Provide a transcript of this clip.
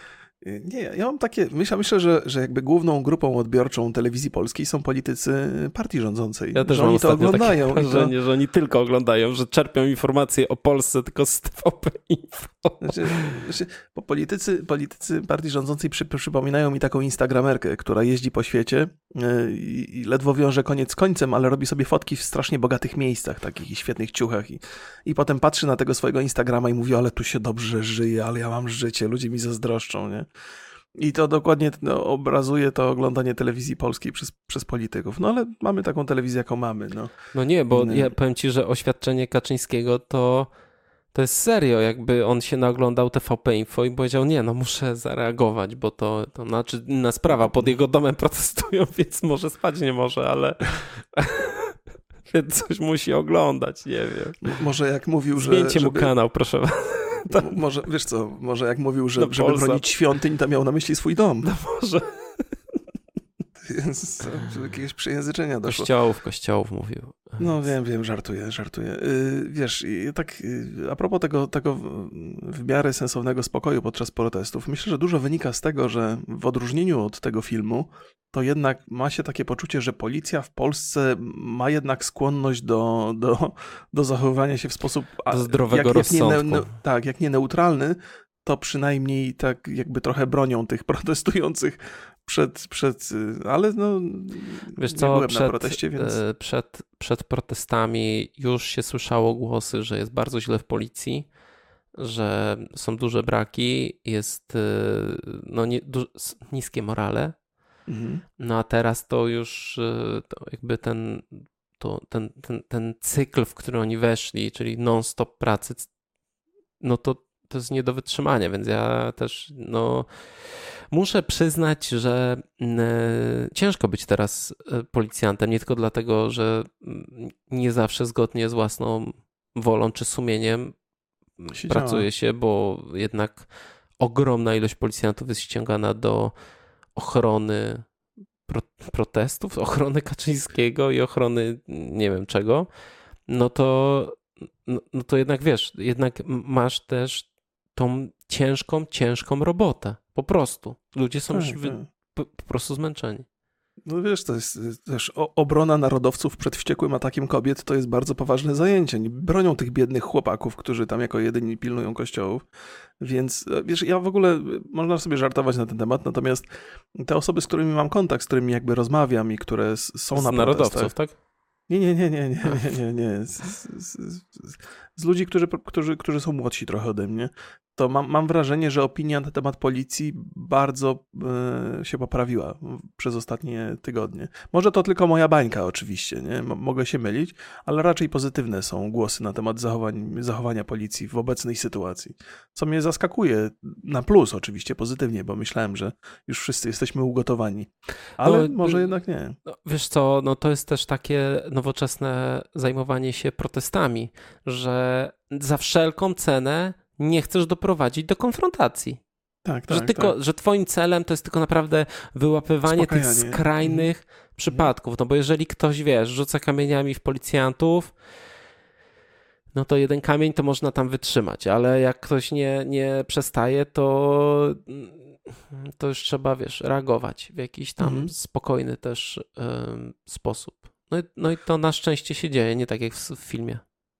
Nie, ja mam takie, myślę, myślę że, że jakby główną grupą odbiorczą telewizji polskiej są politycy partii rządzącej. Ja też że mam oni to oglądają. Takie wrażenie, to... że oni tylko oglądają, że czerpią informacje o Polsce tylko z TVP Info. Znaczy, znaczy, bo politycy, politycy partii rządzącej przy, przypominają mi taką instagramerkę, która jeździ po świecie e, i, i, ledwo wiąże koniec z końcem, ale robi sobie fotki w strasznie bogatych miejscach, takich i świetnych ciuchach i, i potem patrzy na tego swojego Instagrama i mówi, ale tu się dobrze żyje, ale ja mam życie, ludzie mi zazdroszczą, nie? I to dokładnie no, obrazuje to oglądanie telewizji polskiej przez, przez polityków. No ale mamy taką telewizję, jaką mamy. No, no nie, bo ja powiem ci, że oświadczenie Kaczyńskiego to, to jest serio. Jakby on się naglądał TVP Info i powiedział, nie, no muszę zareagować, bo to, to znaczy inna sprawa. Pod jego domem protestują, więc może spać nie może, ale... więc coś musi oglądać, nie wiem. Może jak mówił, że... Zmieńcie żeby... mu kanał, proszę może, wiesz co, może jak mówił, że, no, żeby bronić świątyń, to miał na myśli swój dom. No może. Więc jakiegoś przejęzyczenia doszło. Kościołów, kościołów mówił. No wiem, wiem, żartuję, żartuję. Yy, wiesz, tak yy, a propos tego, tego w miarę sensownego spokoju podczas protestów, myślę, że dużo wynika z tego, że w odróżnieniu od tego filmu, to jednak ma się takie poczucie, że policja w Polsce ma jednak skłonność do, do, do zachowywania się w sposób... Do zdrowego jak, rozsądku. Jak nie, ne, tak, jak nie neutralny, to przynajmniej tak jakby trochę bronią tych protestujących przed, przed ale no Wiesz co, byłem przed, na proteście, więc... E, przed, przed protestami już się słyszało głosy, że jest bardzo źle w policji, że są duże braki, jest e, no, nie, du, niskie morale, mhm. no a teraz to już to jakby ten, to, ten, ten, ten cykl, w który oni weszli, czyli non-stop pracy, no to to jest nie do wytrzymania, więc ja też no, muszę przyznać, że mm, e, ciężko być teraz e, policjantem, nie tylko dlatego, że mm, nie zawsze zgodnie z własną wolą czy sumieniem się pracuje się, bo jednak ogromna ilość policjantów jest ściągana do ochrony pro, protestów, ochrony Kaczyńskiego i ochrony nie wiem czego, no to, no, no to jednak wiesz, jednak masz też tą ciężką, ciężką robotę. Po prostu. Ludzie są tak, już wy... tak. po, po, prostu zmęczeni. No wiesz, to jest też obrona narodowców przed wściekłym atakiem kobiet to jest bardzo poważne zajęcie. Bronią tych biednych chłopaków, którzy tam jako jedyni pilnują kościołów. Więc e, wiesz, ja w ogóle można sobie żartować na ten temat, natomiast te osoby, z którymi mam kontakt, z którymi jakby rozmawiam i które są z na narodowców, tak? Nie, nie, nie, nie, nie, nie, nie, z, z, z ludzi, którzy, którzy, którzy są młodsi trochę ode mnie, to mam, mam wrażenie, że opinia na temat policji bardzo y, się poprawiła przez ostatnie tygodnie. Może to tylko moja bańka, oczywiście, nie? M mogę się mylić, ale raczej pozytywne są głosy na temat zachowań, zachowania policji w obecnej sytuacji. Co mnie zaskakuje, na plus oczywiście, pozytywnie, bo myślałem, że już wszyscy jesteśmy ugotowani. Ale no, może jednak nie. No, wiesz co, no to jest też takie nowoczesne zajmowanie się protestami, że za wszelką cenę nie chcesz doprowadzić do konfrontacji. Tak, tak, że, tylko, tak. że twoim celem to jest tylko naprawdę wyłapywanie tych skrajnych mhm. przypadków. No bo jeżeli ktoś, wiesz, rzuca kamieniami w policjantów, no to jeden kamień to można tam wytrzymać, ale jak ktoś nie, nie przestaje, to, to już trzeba, wiesz, reagować w jakiś tam mhm. spokojny też sposób. No i, no i to na szczęście się dzieje, nie tak jak w, w filmie.